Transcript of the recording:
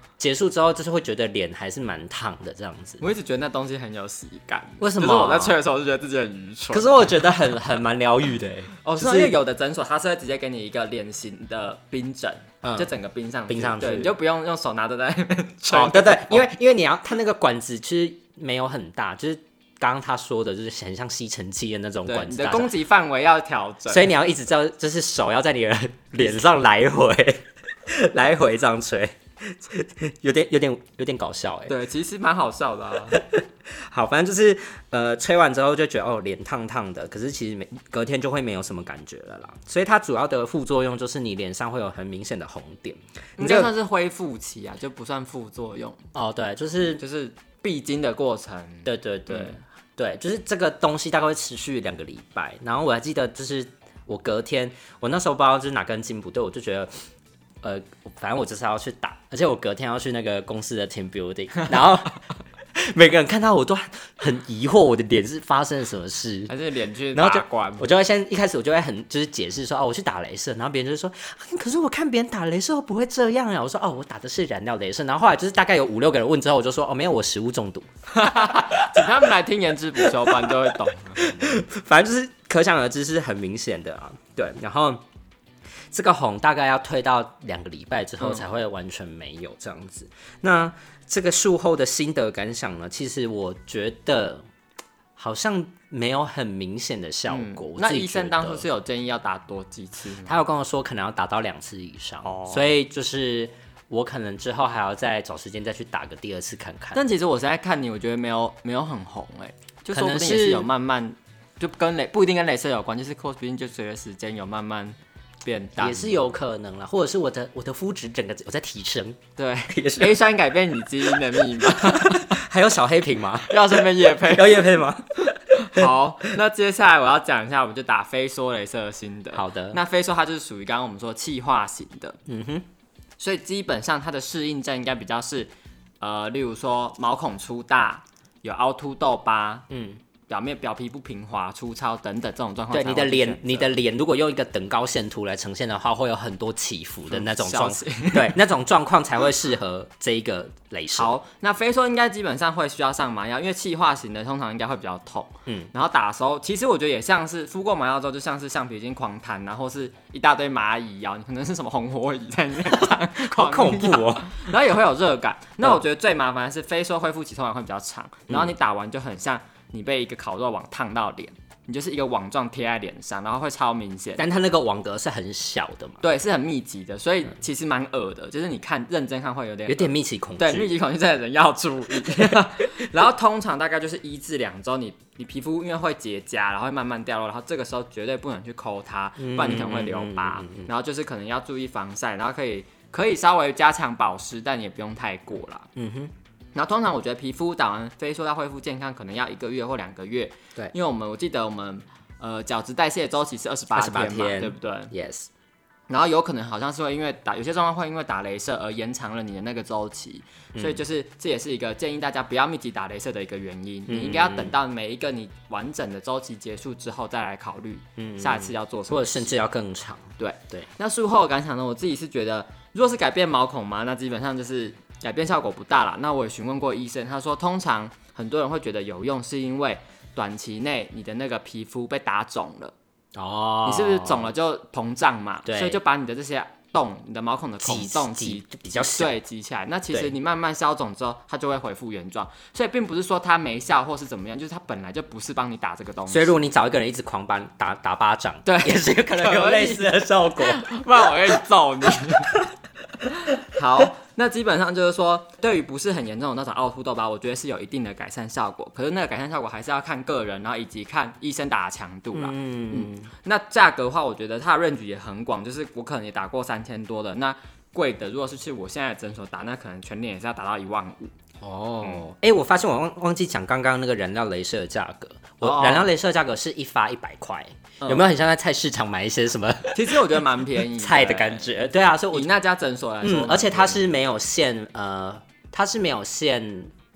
结束之后，就是会觉得脸还是蛮烫的这样子。我一直觉得那东西很有喜感，为什么就是我在吹的时候，就觉得自己很愚蠢。可是我觉得很很蛮疗愈的欸，哦，就是是因为有的诊所它是会直接给你一个脸型的冰枕，嗯就整个冰上去冰上去对，你就不用用手拿着在那边吹。哦，对对，因为因为你要它那个管子其实没有很大，就是刚刚他说的，就是很像吸尘器的那种对管你子的大攻小，击范围要调整。所以你要一直在就是手要在你的脸上来回来回这样吹， 有点有点有点搞笑哎。对，其实蛮好笑的、啊。好，反正就是呃，吹完之后就觉得哦，脸烫烫的，可是其实没隔天就会没有什么感觉了啦。所以它主要的副作用就是你脸上会有很明显的红点。 你你这这算是恢复期啊，就不算副作用，哦，对，就是就是必经的过程。对对对、嗯对，就是这个东西大概会持续两个礼拜。然后我还记得，就是我隔天，我那时候不知道就是哪根筋不对，我就觉得，呃，反正我就是要去打。而且我隔天要去那个公司的 team building，然后每个人看到我都很疑惑，我的脸是发生了什么事。还是脸去然后就打关？我就会先一开始我就会很就是解释说哦，我去打镭射，然后别人就说、啊，可是我看别人打镭射我不会这样呀。我说哦，我打的是燃料镭射。然后后来就是大概有五六个人问之后，我就说哦，没有，我食物中毒。请他们来听言之不修班就会 懂啊了。反正就是可想而知是很明显的啊。对，然后这个红大概要退到两个礼拜之后嗯才会完全没有这样子。那这个术后的心得感想呢？其实我觉得好像没有很明显的效果。我嗯那自己医生觉当初得是有建议要打多几次吗？他有跟我说，可能要打到两次以上，哦所以就是我可能之后还要再找时间再去打个第二次看看。但其实我现在看你，我觉得没有没有很红哎、就可说能不定也是是有慢慢，就跟雷不一定跟镭射有关，就是 cos 毕竟就随着时间有慢慢变大，也是有可能啦，或者是我的我的肤质整个有在提升，对也是 A 酸改变你基因的密码， 还有小黑瓶 吗？要顺便夜 配。要叶配吗？好，那接下来我要讲一下，我们就打非说镭射的心得。好的那非说它就是属于刚刚我们说气化型的，嗯哼，所以基本上它的适应症应该比较是，呃，例如说毛孔粗大，有凹凸痘疤，嗯，表面表皮不平滑、粗糙等等这种状况才对，会你选择。的脸，你的脸如果用一个等高线图来呈现的话，会有很多起伏的那种状笑，死对，那种状况才会适合这一个镭射。好，那非说应该基本上会需要上麻药，因为气化型的通常应该会比较痛。嗯嗯，然后打的时候，其实我觉得也像是敷过麻药之后，就像是橡皮筋狂弹，然后是一大堆蚂蚁咬，你可能是什么红火蚁在那边狂好狂恐怖咬哦！然后也会有热感。那我觉得最麻烦的是，非说恢复期通常会比较长，然后你打完就很像你被一个烤肉网烫到脸，你就是一个网状贴在脸上，然后会超明显。但它那个网格是很小的嘛，对，是很密集的，所以其实蛮恶的，就是你看认真看会有点有点密集恐对，密惧。集恐惧症的人要 注意。然后通常大概就是一至两周，你你皮肤因为会结痂，然后会慢慢掉落，然后这个时候绝对不能去抠它，嗯不然你可能会留疤。然后就是可能要注意防晒，然后可以可以稍微加强保湿，但也不用太过啦。嗯哼，然后通常我觉得皮肤打完非说要恢复健康，可能要一个月或两个月。对因为我们我记得我们呃角质代谢的周期是二十八28天嘛，天对不对？ ，yes，然后有可能好像是会因为打有些状况会因为打镭射而延长了你的那个周期，嗯所以就是这也是一个建议大家不要密集打镭射的一个原因。嗯你应该要等到每一个你完整的周期结束之后再来考虑下一次要做什嗯或么者。甚至要更长。那术后的感想呢？我自己是觉得，如果是改变毛孔嘛，那基本上就是改变效果不大啦。那我也询问过医生，他说通常很多人会觉得有用，是因为短期内你的那个皮肤被打肿了。哦你是不是肿了就膨胀嘛？对所以就把你的这些洞、你的毛孔的挤孔洞挤挤就比较小？对挤起来。那其实对你慢慢消肿之后，它就会恢复原状。所以并不是说它没效或是怎么样，就是它本来就不是帮你打这个东西。所以如果你找一个人一直狂打打打巴掌，对也是有可能有类似的效果。 不然我会揍你。 好，那基本上就是说，对于不是很严重的那种凹凸痘疤，我觉得是有一定的改善效果。可是那个改善效果还是要看个人，然后以及看医生打的强度啦。嗯，那价格的话，我觉得它的 range 也很广，就是我可能也打过三千多的，那贵的如果是去我现在的诊所打，那可能全年也是要打到一万五。嗯哦，哎、我发现我忘忘记讲刚刚那个燃料镭射的价格。我哦燃料镭射的价格是一发一百块，嗯有没有很像在菜市场买一些什么其实我觉得蛮便宜 菜的感。觉？对啊，所以我以那家诊所来说蛮便嗯宜，，而且它是没有限呃，它是没有限